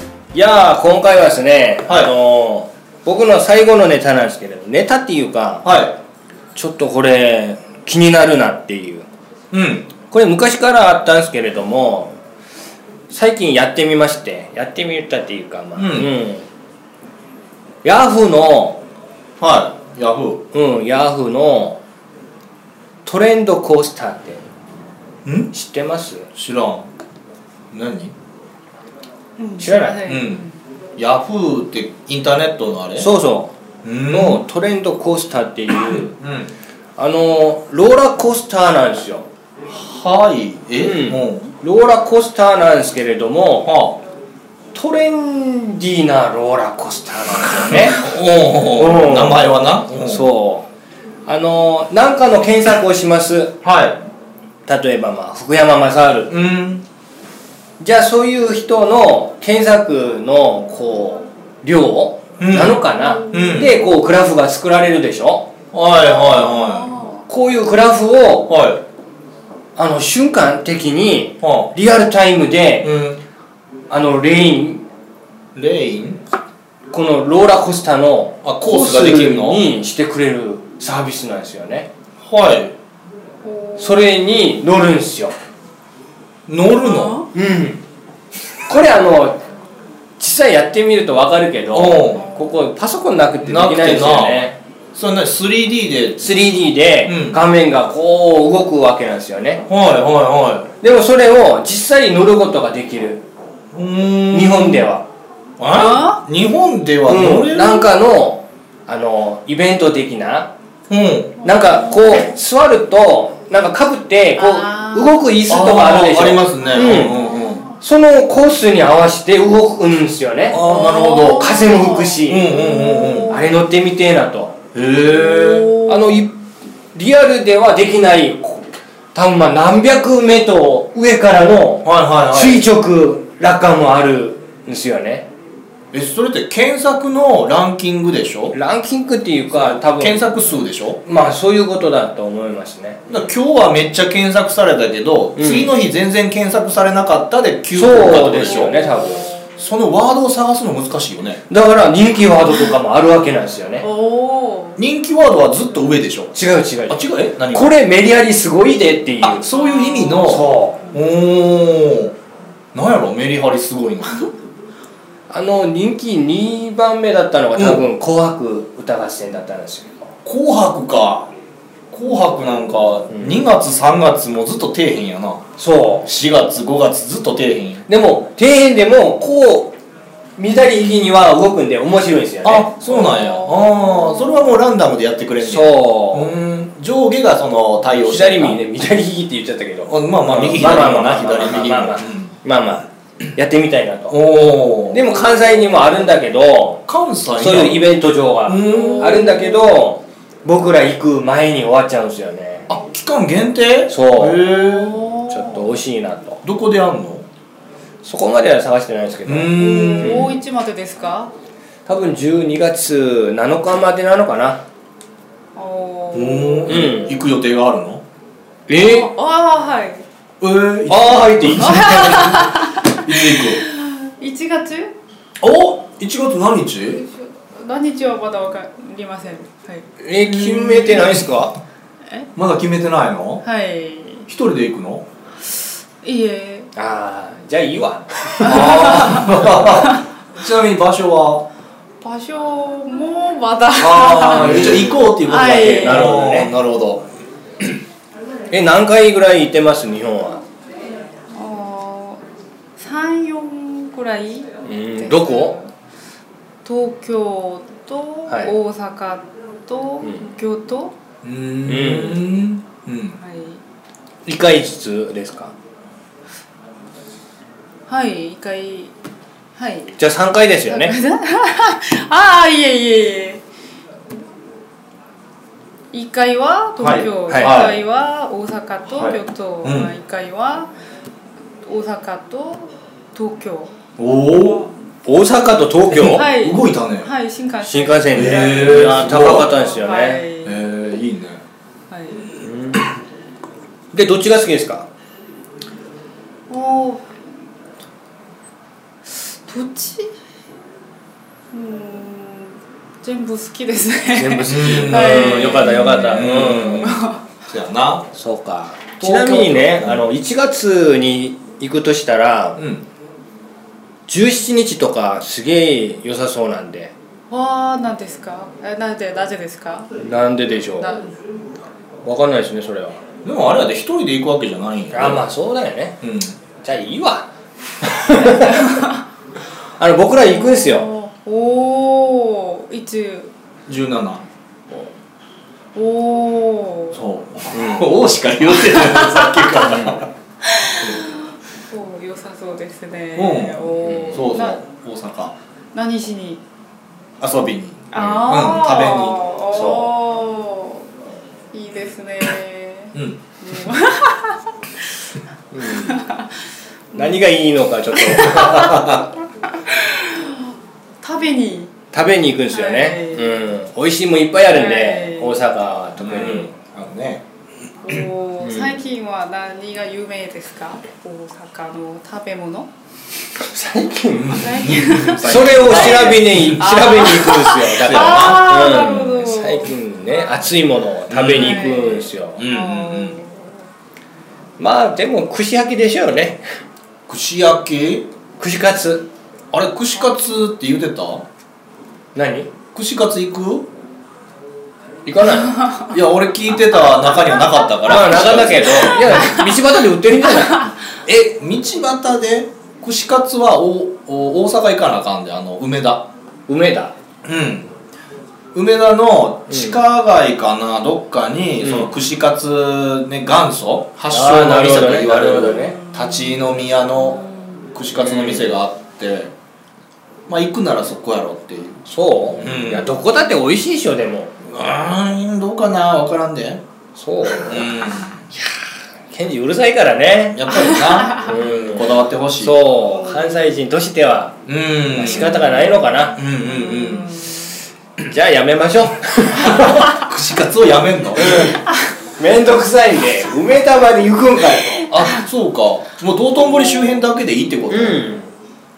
いやー今回はですね、はいあのー僕の最後のネタなんですけどネタっていうかはちょっとこれ気になるなっていういうんこれ昔からあったんですけれども最近やってみましてやってみたっていうかまあうんヤフーのはいヤフうんヤフーのトレンドコースターってーん知ってます知らん何知らないはうんヤフーってインターネットのあれそうそうう、んのトレンドコースターっていううんあのローラーコースターなんですよはいえうんもうローラーコースターなんですけれどもはトレンディーなローラーコースターなんですよねおうんお名前はなうんそうあの何かの検索をしますは例えばまあ福山雅い治うんじゃあそういう人の検索のこう量うんなのかな、うんでこうグラフが作られるでしょはいはあこういうグラフいをはいはあの瞬間的にいはリアルタイムあでうあのレインんレインこのローラーコースターのあコースができるのコースにしてくれるサービスなんですよねはいそれに乗るんですよ乗るのうんこれあの実際やってみると分かるけどおうここパソコンなくてできないんですよねそれ何 3D で 3D でうん画面がこう動くわけなんですよねはいはでもそれを実際に乗ることができるいはいうーん日本では、あ日本では乗うれるん、なんかのあのイベント的なうんなんかこう座るとなんかかぶってこあうー動く椅子とかあるでしょありますね。うんうんうんうん。そのコースに合わせて動くんですよねああ、なるほど。風も吹くうんうし、んうんうん。へあれ乗ってみてえなとえ。おーあのいリアルではできないこう多分まあ何百メートル上からのはいはいはい。垂直落下もあるんですよねえ、それって検索のランキングでしょランキングっていうか多検分索数でしょまあそういうことだと思いますねだから今日はめっちゃ検索されたけど、うん次の日全然検索されなかったで急降下っそてこうとででししょうょね多分そのワードを探すの難しいよね。だから人気ワードとかもあるわけなんですよねおー人気ワードはずっと上でしょ違う違うあ、違うえ何これメリアリすごいでっていうあ、そういう意味の。そうおー。なんやろメリハリすごいの。あの人気2番目だったのが多分「紅白歌合戦」だったんですけど、紅白か紅白なんかん2月3月もずっと底辺やなそ4月5月ずっと底辺やうでも底辺でもこう見たり意義には動くんで面白いんですよねあそうなんやああそれはもうランダムでやってくれんねうそううん上下がその対応左右ねね左利きって言っちゃったけどまあまあ右まあ左まあもまなあまあ左右まあまあまあまあまあやってみたいなとおおでも関西にもあるんだけど関西そういうイベンベント場がうんあるんだけど僕ら行く前に終わっちゃうんですよねあ期間限定そうへえちょっと惜しいなとどこでやんのそこまでは探してないんですけうどーん大一までですか。多分12月7日までなのかなおおおーうん行く予定があるのえああはい。えーいああ入っていいつ 行く一月？お1月何日何日はまだわかりません。はい。え決めてないですかまだ決めてないのはい。一人で行くのいいえ。ああじゃあいいわちなみに場所は場所もまだ。ああ一応行こうっていうことだはけいなるほどおねーなるほどえ何回ぐらい行ってます日本はあー三四くらい。うんどこ？東京とはい大阪とうん京都。はうーんうんい。 1回ずつですかはい、一回。はい。じゃあ3回ですよねああ、いえいえいえ。一回は東は京、い一はい回は大阪はとい京都、うんまあ一回は大阪と東京。おお大阪と東京、 はい動いたねはい、新幹線。新幹線で、へーいやーすごい高かったんですよね、えーいいねはい。はい。でどっちが好きですかプチうーん全部好きです全部ね好きううんんよかったよかったうんそうやなそうかちな東京都みにねあの1月に行くとしたらうん17日とかすげえ良さそうなんでわ あなんですかえなんでなぜですかなんででしょうなわかんないですねそれはでもあれやで一人で行くわけじゃないんやあまあそうだよねうんじゃあいいわ あの僕ら行くんですよおおいつ17おおそう 王しか言うてないさっきからお良さそうですねうんおおそうそうな大阪何しに遊びにあ食べにそうんいいですねうん何がいいのか ちょっと食べに食べに行くんですよね、はいうん美味しいもんいっぱいあるんで、はい大阪は特に、うんあのねおうーん最近は何が有名ですか大阪の食べ物最近最近それを調べに調べに行くんですよだあーからなるほど最近ね熱いものを食べに行くんですよ、うんうんうんまあでも串焼きでしょうね串焼き串カツあれ串カツって言うてた何串カツ行く行 かないいや俺聞いてた中にはなかったからまあなかだけどいや道端で売ってるんじゃない え道端で串カツはおお大阪行かなあかんであの梅田梅田うん梅田の地下街かな、どっかに、その串カツ、ね、元祖発祥の店と言われあーなるほどるね立ち飲み屋の串カツの店があって、まあ行くならそこやろっていうそう、うんいやどこだって美味しいでしょでもうーんどうかな分からんでそううんケンジうるさいからねやっぱりな、うんこだわってほしいそう関西人としてはううん仕方がないのかなうんうんうんじゃあやめましょう串カツをやめんのめんどくさいんで梅田まで行くんかいあそうかもう道頓堀周辺だけでいいってこと、うん